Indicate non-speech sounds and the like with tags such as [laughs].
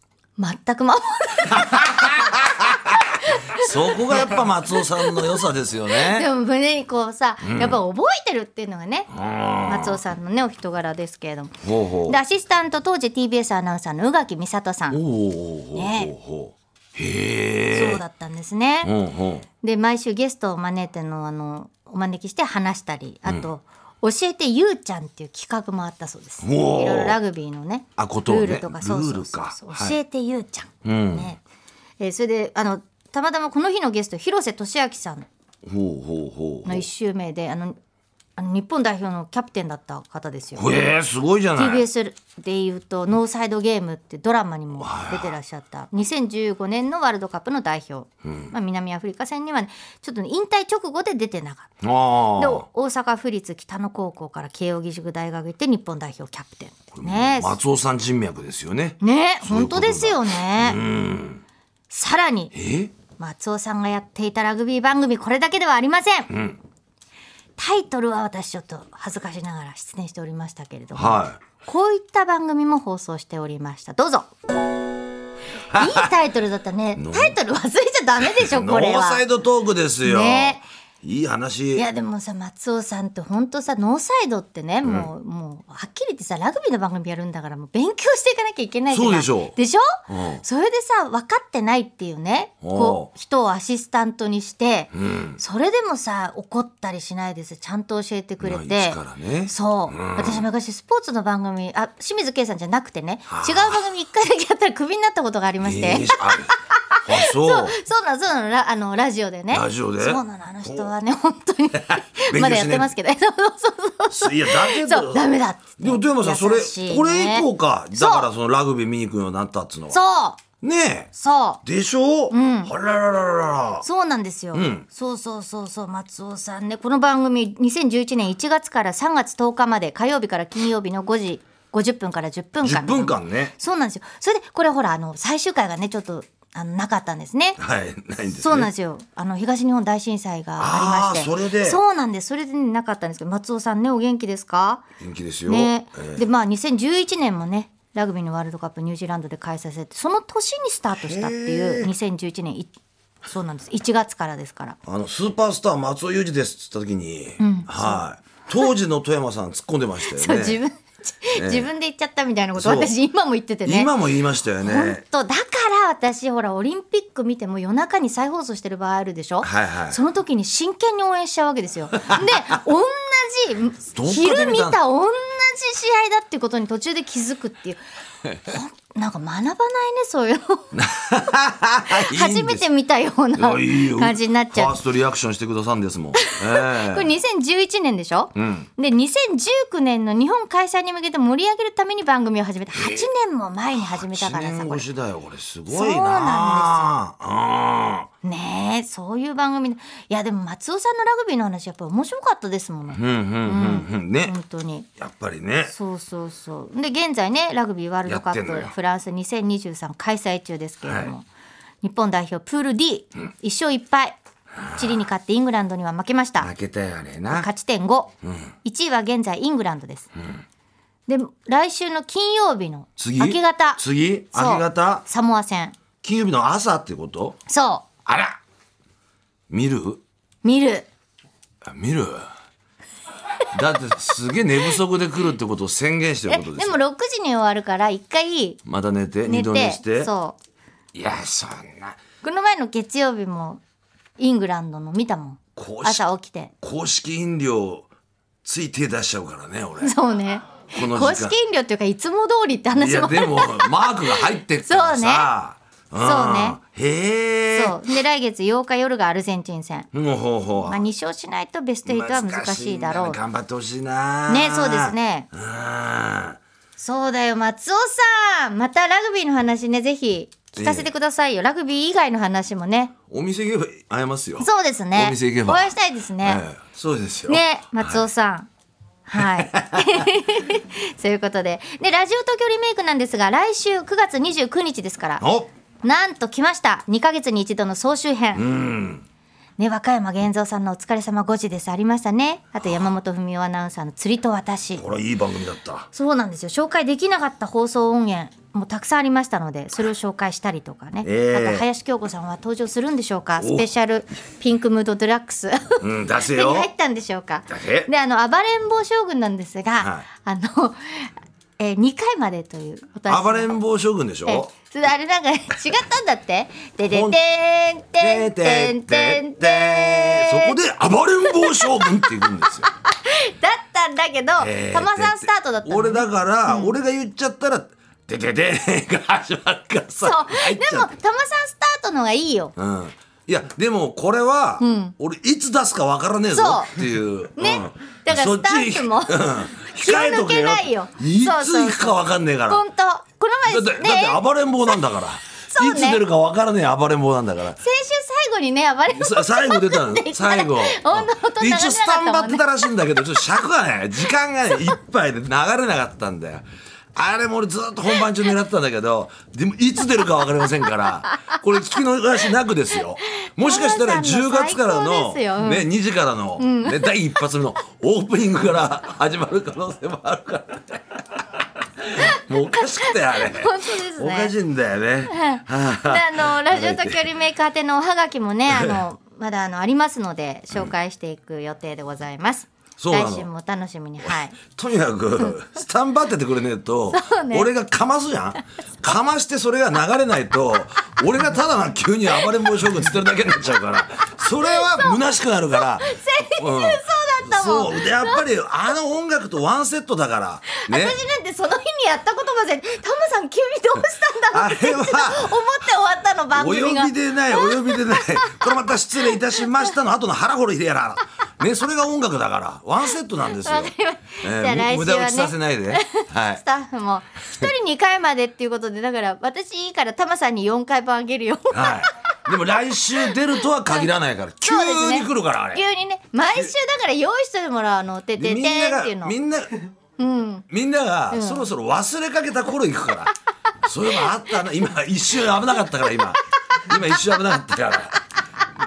全く守そこがやっぱ松尾さんの良さですよ [laughs] らでね。も胸にこうさ、やっぱ覚えてるっていうのがね、松尾さんのねお人柄 [laughs] ですけれどもほうほうで。アシスタント当時 TBS アナウンサーの宇垣美里さんおそおほうほうほう。へえ。うだったんですね。うんうん。で毎週ゲストを招いてのあのお招きして話したりあと、教えてゆうちゃんっていう企画もあったそうです。いおろーいろラグビーのねあことをねルールとかそうそうそうそうルールかはい教えてゆうちゃん、ねえーそれであのたまたまこの日のゲスト広瀬俊明さんほうほうほうほのう1。周目であのあの日本代表のキャプテンだった方ですよ。えー、すごいじゃない TBS でいうと「ノーサイドゲーム」ってドラマにも出てらっしゃった2015年のワールドカップの代表、まあ、南アフリカ戦にはねちょっとね引退直後で出てなかったあーで大阪府立北野高校から慶應義塾大学行って日本代表キャプテンってね松尾さん人脈ですよねねういう本こと当だですよね、さらにえ松尾さんがやっていたラグビー番組これだけではありません、タイトルは私ちょっと恥ずかしながら出演しておりましたけれども、はこういった番組も放送しておりましたどうぞいいタイトルだったねタイトル忘れちゃダメでしいょこノ [laughs] れーサイはドトークですよ、ねいい話いやでもさ松尾さんって本当さノーサイドってね、もうもうはっきり言ってさラグビーの番組やるんだからもう勉強していかなきゃいけないじゃないそうでしょうでしょ、うんそれでさ分かってないっていうねこおう人をアシスタントにして、うんそれでもさ怒ったりしないでさちゃんと教えてくれまあて、一からねそう、私昔スポーツの番組あ清水圭さんじゃなくてね違う番組一回だけやったらクビになったことがありまして、えーああそうそうなのそうなのラあのラジオでねラジオでそうなのあの人はね本当に勉強しないまだやってますけど [laughs] [laughs] そうそうそういやだけどそうダメだっつってでも富山さんそれ、優しいねこれ以降かだからそのラグビー見に行くようになったっつうのはそうねえそうでしょ、うあらららららそうなんですよ、んそうそうそうそう松尾さんねこの番組2011年1月から3月10日まで火曜日から金曜日の5時50分から10分間10分間ねそうなんですよそれでこれほらあの最終回がねちょっとあのなかったんですねはいないんですねそうなんですよ。あの東日本大震災がありまして、あーそれでうなんです。それでなかったんですけど、松尾さんねお元気ですか？元気ですよ、ね、えーでまあ2011年もね。ラグビーのワールドカップニュージーランドで開催されてその年にスタートしたっていへう2011年いそうなんです1月からですからあのスーパースター松尾裕二ですっつった時に、はい当時の富山さん突っ込んでましたよねそう自分自分で言っちゃったみたいなことそう私今も言っててね今も言いましたよ本ね当だから私ほらオリンピック見ても夜中に再放送してる場合あるでしょ、はいはいその時に真剣に応援しちゃうわけで [laughs] すよ。で同どじっかで昼見見たた同じ試合だっていうことに途中で気づく [laughs] っていうほんなんか学ばないねそういうの初めて見たようないやいいよ感じになっちゃフうァーストリアクションしてくださんですもん、えこれ2011年でしょ、んで2019年の日本開催に向けて盛り上げるために番組を始めた8年も前に始めた1からさ年こ越れしだよこれすごいなそうなあねえそういう番組いやでも松尾さんのラグビーの話やっぱ面白かったですもの、うんうんうんうんね本当にやっぱりねそうそうそうで現在ねラグビーワールドカやッってんのプよフランス2023開催中ですけれども、は日本代表プール D1、一勝1敗チリに勝ってイングランドには負けました負けたよあれな勝ち点5、1位は現在イングランドです、で来週の金曜日の次明け方次そう明け方サモア戦金曜日の朝ってことそあら見るう見るあ見るだってすげえ寝不足で来るってことを宣言してるえこでともですよ6時に終わるから一回また寝て二寝て度寝してそういやそんなこの前の月曜日もイングランドの見たもん公式朝起きて公式飲料つい手出しちゃうからね俺 [laughs] そうねこの時間公式飲料っていうかいつも通りってい話やもでもマークが入ってっからさそうねねへえそうで来月8日夜がアルゼンチン戦、うほうほうほう、まあ、2勝しないとベスト8は難しいだろ難しんな頑う張ってほしいなねそうですねうんあそうだよ松尾さんまたラグビーの話ねぜひ聞かせてくださいよ、ラグビー以外の話もねお店行けば会えますよそうですねお店行けばお会いしたいですね、ええそうですよね、松尾さん。はい。 [laughs] ということで。で、ラジオ東京リメイクなんですが、来週9月29日ですから、おなんと来ました。2ヶ月に一度の総集編。うんね、和歌山源三さんのお疲れ様5時ですありましたね。あと山本文夫アナウンサーの釣りと私。これいい番組だったそうなんですよ。紹介できなかった放送音源もたくさんありましたので、それを紹介したりとかね。ええあと林京子さんは登場するんでしょうか。おスペシャルピンクムードデラックス。うん出せ手によ [laughs] 入ったんでしょうかだけ。で、あの暴れん坊将軍なんですが、はいあの、えー、2回までというお暴れん坊坊将軍でしょそれであれなんか違ったんだって。ででほんてんててんんててんんててんんてそん。こで暴れん坊将軍って言うんです [laughs] よだったんだけど、ええたまさんスタートだったの俺だから俺が言っちゃったらてててが始まるからそうさ入っでちもゃたまさんスタートの方がいいよ。ううんいやでもこれは、俺いつ出すかわからねえぞっていう [laughs] ねうんだからそっちスタッ [laughs] フも控えとけ気を抜けよないよいつそうそうそう行くかわかんねえから本当このだ前ってねだって暴れん坊なんだから [laughs] そうねいつ出るかわからねえ暴れん坊なんだから先週最後にね暴れん坊さ最後出た [laughs] の最後女の音流れなか一応スタンバったっもんてねたらしいんだけどちょっと尺がね時間がねいっぱいで流れなかったんだよあれも俺ずっと本番中狙ってたんだけどでもいつ出るか分かりませんからこれ聞き逃しなくですよもしかしたら山さん10の月からの、最高ですようんね、2時からの、ね、第一発目のオープニングから始まる可能性もあるからねもうおかしくてあれ本当ですおかねしいんだよね、であのラジオと距離メーカー宛てのおはがき [laughs] もねあのまだあのありますので紹介していく予定でございます、そうなの来週もお楽しみにはいとにかくスタンバっててくれねえと、そうね俺がかますじゃんかましてそれが流れないと俺がただな急に暴れん坊将軍つってるだけになっちゃうからそれは虚しくなるからうんそうだったもんそうでやっぱりあの音楽とワンセットだからね私なんてその日にやったことまでタマさん急にどうしたんだろうってあれは思って終わったの番お組呼がびでないお呼びでないこれまた失礼いたしましたの後の腹掘りでやらねそれが音楽だからワンセットなんですよ、えじゃあ来週はね無駄打ちさせないではい [laughs] スタッフも1人2回までっていうことでだから私いいからタマさんに4回分あげるよはい。でも来週出るとは限らないから、急 [laughs] そうですねに来るから、あれ。急にね毎週だから用意してもらうの「ててでてん」っみんてないうのが、みんな、みんなが、そろそろ忘れかけた頃行くから。そういえばあったな、今一瞬危なかったから、今。今一瞬危なかったから。